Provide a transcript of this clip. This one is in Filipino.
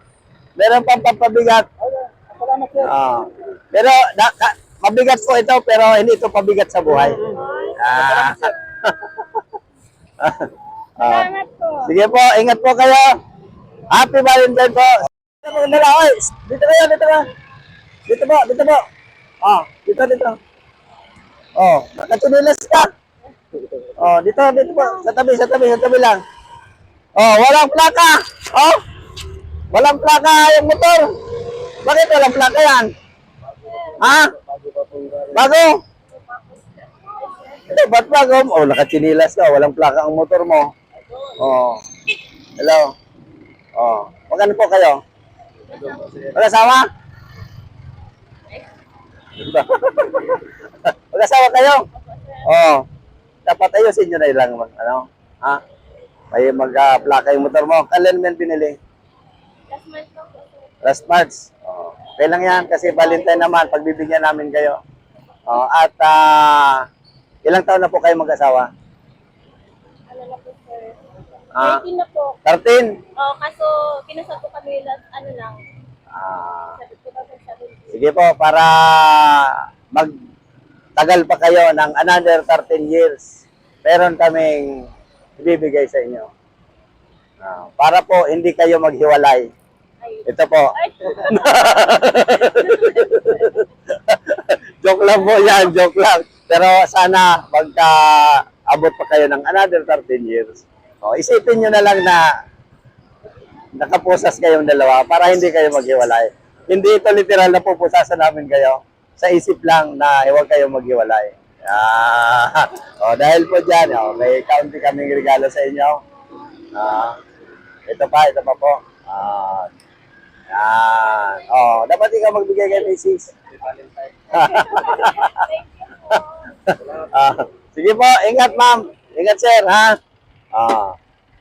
Meron pa pampabigat. Salamat sir. Ah. pero da, ka, mabigat po ito pero hindi ito pabigat sa buhay. Ah. Ah. Salamat po. Sige po, ingat po kayo. Happy Valentine po. Dito po, dito, oy. Dito kayo, dito ka. Dito po, dito po. Oh, dito, dito. Oh, nakatunilas ka. Oh, dito, dito po. Sa tabi, sa tabi, sa tabi lang. Oh, walang plaka. Oh, walang plaka yung motor. Bakit walang plaka yan? Ha? Bago? Hindi, ba't bago? Oh, nakachinilas ka. Walang plaka ang motor mo. Oh. Hello. Oh. Magkano po kayo? Mag-asawa? Mag-asawa kayo? Oh. Dapat ayusin nyo na lang. mag- Ano? Ha? May mag-plaka yung motor mo. Kailan mo yan binili? Last month po. Last March. Oh. Okay lang yan kasi Valentine naman. Pagbibigyan namin kayo. Oh. At ah, ilang taon na po kayo mag-asawa? Ano na po sir? Ah. 19 na po. 13? Oh, kaso kinasal po kami last ano lang. Ah. Ko Sige po, para magtagal pa kayo ng another 13 years, meron kaming ibibigay sa inyo. Ah, para po hindi kayo maghiwalay. Ay. Ito po. Joke lang po yan, joke lang. Pero sana magka abot pa kayo ng another 13 years. O, isipin nyo na lang na nakapusas kayong dalawa para hindi kayo maghiwalay. Hindi ito literal na pupusasan namin kayo. Sa isip lang na huwag kayong maghiwalay. Ah, o, dahil po dyan, o, may kaunti kaming regalo sa inyo. Ah, ito pa, ito pa po. Ah, yan. Oh, dapat ikaw magbigay kay Macy's. ah, sige po, ingat ma'am. Ingat sir, ha? Ah.